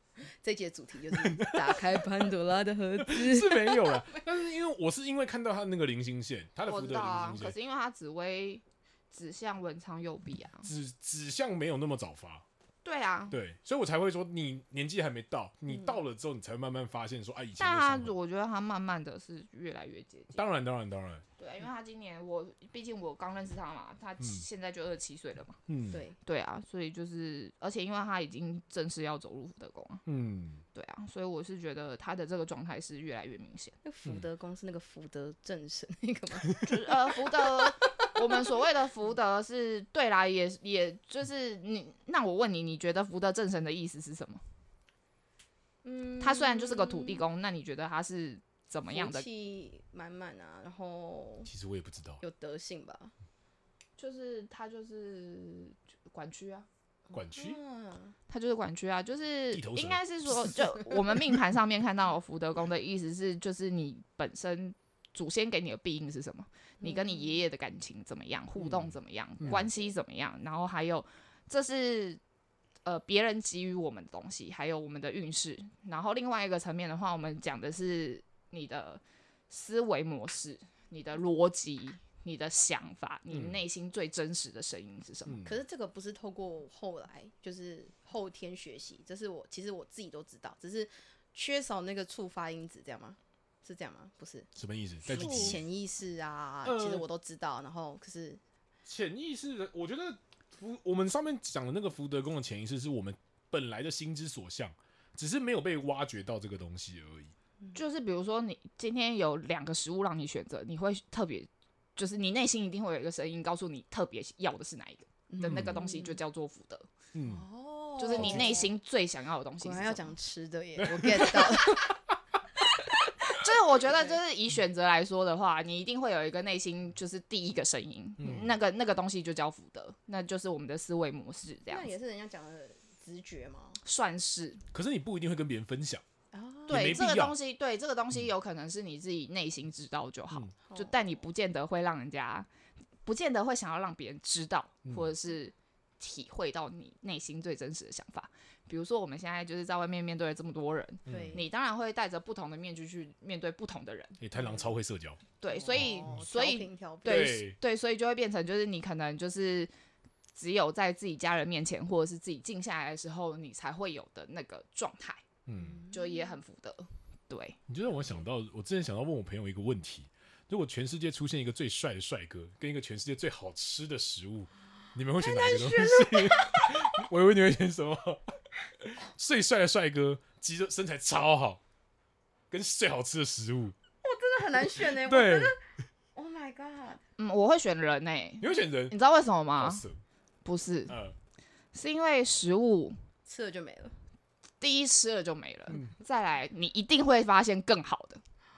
这节主题就是 打开潘多拉的盒子。是没有了。但是因为我是因为看到他那个零星线，他的我福知德道啊零，星可线是因为他紫薇指向文昌右臂啊，指指向没有那么早发，对啊，对，所以我才会说你年纪还没到，你嗯到了之后你才会慢慢发现说，哎、以前的但伤他痕我觉得他慢慢的是越来越接近。当然当然当然，对啊，因为他今年我毕竟我刚认识他嘛，他现在就二十七岁了嘛。 嗯，，对，对啊，所以就是，而且因为他已经正式要走入福德宫啊，嗯，对啊，所以我是觉得他的这个状态是越来越明显。那嗯福德宫是那个福德正神那个吗？就是呃，福德，我们所谓的福德是对啦，也也就是你，那我问你，你觉得福德正神的意思是什么？嗯，他虽然就是个土地公，那你觉得他是怎么样福的？气满满啊，然后其实我也不知道，有德性吧？就是他就是管区啊。管区嗯，它就是管区啊，就是地头蛇应该是说， 就我们命盘上面看到福德宫的意思是，就是你本身祖先给你的庇应是什么，你跟你爷爷的感情怎么样，互动怎么样，嗯关系怎么样，然后还有这是呃别人给予我们的东西，还有我们的运势。然后另外一个层面的话，我们讲的是你的思维模式、你的逻辑、你的想法、你嗯内心最真实的声音是什么。嗯可是这个不是透过后来，就是后天学习，这是我其实我自己都知道，只是缺少那个触发因子，这样吗？是这样吗？不哎是，什么意思？在第触几潜意识啊，呃其实我都知道，然后可是潜意识的，我觉得福我们上面讲的那个福德宫的潜意识，是我们本来的心之所向，只是没有被挖掘到这个东西而已。就是比如说你今天有两个食物让你选择，你会特别，就是你内心一定会有一个声音告诉你特别要的是哪一个的那个东西，就叫做福德，嗯，哦就是你内心最想要的东西果是什然么。要讲吃的 耶，我 get 到了。就是我觉得，就是以选择来说的话，你一定会有一个内心就是第一个声音，嗯那个那个东西就叫福德，那就是我们的思维模式这样那也子，是人家讲的直觉吗？算是可是你不一定会跟别人分享，啊，也没哦对必这个要东西，对这个东西有可能是你自己内心知道就好，嗯就但你不见得会让人家，不见得会想要让别人知道，嗯或者是体会到你内心最真实的想法。比如说我们现在就是在外面面对了这么多人，对你当然会带着不同的面具去面对不同的人，诶，贪狼哎超会社交，对，所以、哦所调以频调频对对对，所以就会变成就是你可能就是只有在自己家人面前，或者是自己静下来的时候，你才会有的那个状态，嗯，就也很福德。对，你就让我想到，我之前想到问我朋友一个问题：如果全世界出现一个最帅的帅哥，跟一个全世界最好吃的食物，你们会选哪一个 东西？ 我以为你会选什么？最帅的帅哥，肌肉身材超好，跟最好吃的食物，真的很难选呢。我对真的，，Oh my god，嗯，我会选人呢、你会选人嗯你知道为什么好吗？色，不是，嗯，是因为食物吃了就没了。第一吃了就没了，嗯再来你一定会发现更好的，